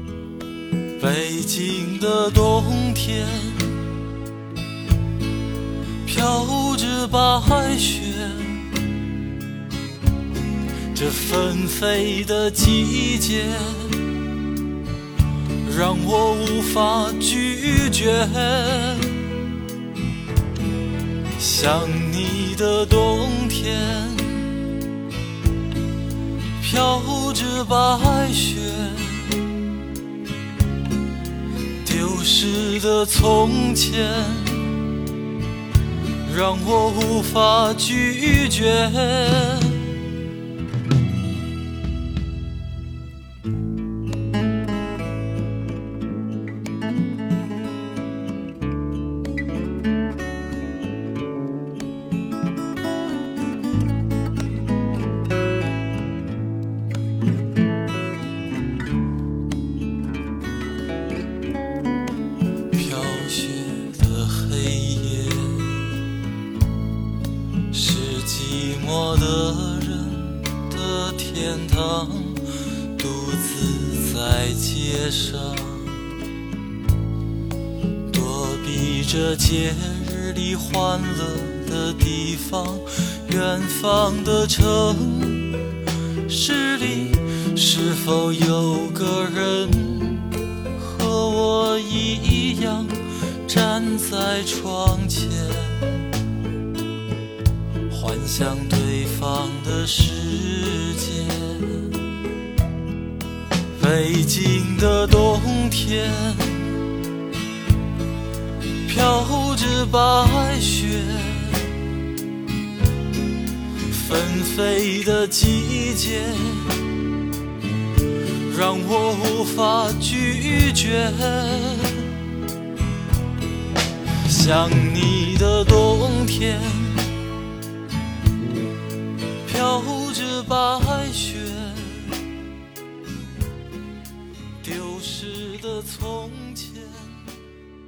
北京的冬天。飘着白雪，这纷飞的季节让我无法拒绝。想你的冬天，飘着白雪，丢失的从前。让我无法拒绝。飘雪的黑夜。是寂寞的人的天堂，独自在街上，躲避着节日里欢乐的地方，远方的城市里是否有个人和我一样站在窗前？幻想对方的世界。北京的冬天，飘着白雪，纷飞的季节，让我无法拒绝。想你的冬天。飘着白雪，丢失的从前，